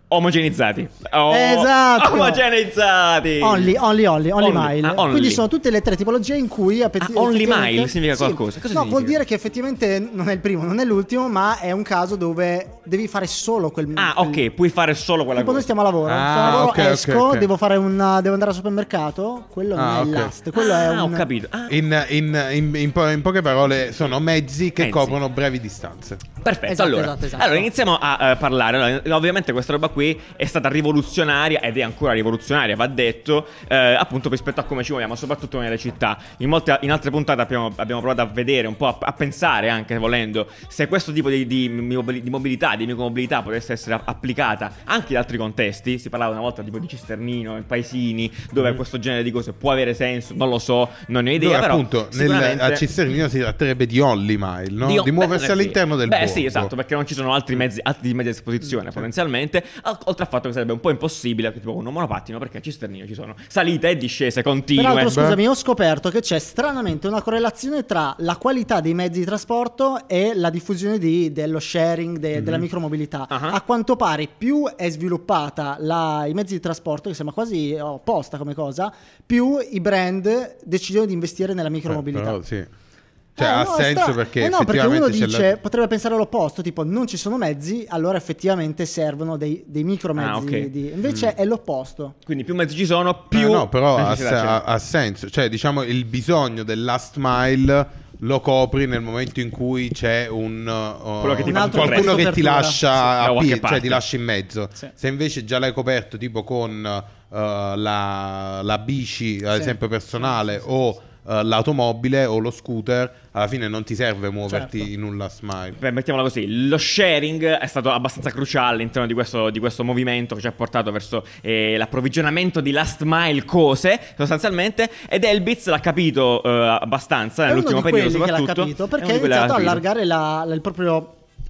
omogenizzati. O- Esatto. Omogenizzati. Only, only, only, only, Only, mile. ah, only. Quindi sono tutte le tre tipologie in cui Ah, effetti- only effettivamente- mile significa qualcosa. Sì. Cosa no, significa? vuol dire che effettivamente non è il primo, non è l'ultimo, ma è un caso dove devi fare solo quel Ah, quel- ok, puoi fare solo quella Tipo cosa. noi stiamo a lavoro, Ah, stiamo a lavoro ok, ok, esco, ok. Devo, fare una, devo andare al supermercato, quello Ah, non è ok. il last, quello ah, è un... ho capito. Ah, In, in- in- in po- in poche parole sono mezzi che Mezzi. coprono brevi distanze. Perfetto, Esatto, allora. esatto, esatto. allora iniziamo a eh, parlare. Allora, ovviamente questa roba qui è stata rivoluzionaria ed è ancora rivoluzionaria, va detto, eh, appunto rispetto a come ci muoviamo, soprattutto nelle città. In, molte, in altre puntate abbiamo, abbiamo provato a vedere, un po' a, a pensare anche volendo, se questo tipo di, di mobili- di mobilità, di micromobilità potesse essere applicata anche in altri contesti. Si parlava una volta tipo di Cisternino, in paesini, Mm. dove questo genere di cose può avere senso, non lo so, non ne ho idea. Dove, però appunto nel, sicuramente- a Cisternino si tratterebbe di Only Mile, no? Dio- di muoversi beh, eh, all'interno sì. del Beh, borgo. sì, esatto, perché non ci sono altri mezzi, altri mezzi a disposizione potenzialmente. Al- Oltre al fatto che sarebbe un po' impossibile, tipo con un monopattino, perché a Cisternino ci sono salite e discese continue. Peraltro scusami, Beh. ho scoperto che c'è stranamente una correlazione tra la qualità dei mezzi di trasporto e la diffusione di- dello sharing, de- della Mhm. micromobilità. Ah. A quanto pare più è sviluppata la- i mezzi di trasporto, che sembra quasi opposta come cosa, più i brand decidono di investire nella Cioè, micromobilità. però, sì. Cioè, Eh, ha no, è senso stra- perché eh no, perché effettivamente uno c'è dice, la... potrebbe pensare all'opposto, tipo non ci sono mezzi, allora effettivamente servono dei, dei micromezzi. Ah, ok. Eh, di- Invece è l'opposto. Quindi più mezzi ci sono, Eh, più... no, però ha, necessità c'è. ha- ha senso. Cioè, diciamo, il bisogno del last mile lo copri nel momento in cui c'è un, uh, Quello che ti un fa tutto il qualcuno resto. che ti Un'altra lascia apertura. Sì, a da qualche pie- cioè parte. ti lascia in mezzo. Sì. Se invece già l'hai coperto tipo con uh, la, la bici, ad Sì. esempio personale, o uh, l'automobile o lo scooter, alla fine non ti serve muoverti Certo. in un last mile. Beh, mettiamola così, lo sharing è stato abbastanza cruciale all'interno di questo, di questo movimento che ci ha portato verso eh, l'approvvigionamento di last mile cose, sostanzialmente, ed Elbitz l'ha capito eh, abbastanza È uno nell'ultimo di periodo quelli che l'ha soprattutto. capito, È uno perché di ha quelli che l'ha iniziato a capito. allargare la- la- il proprio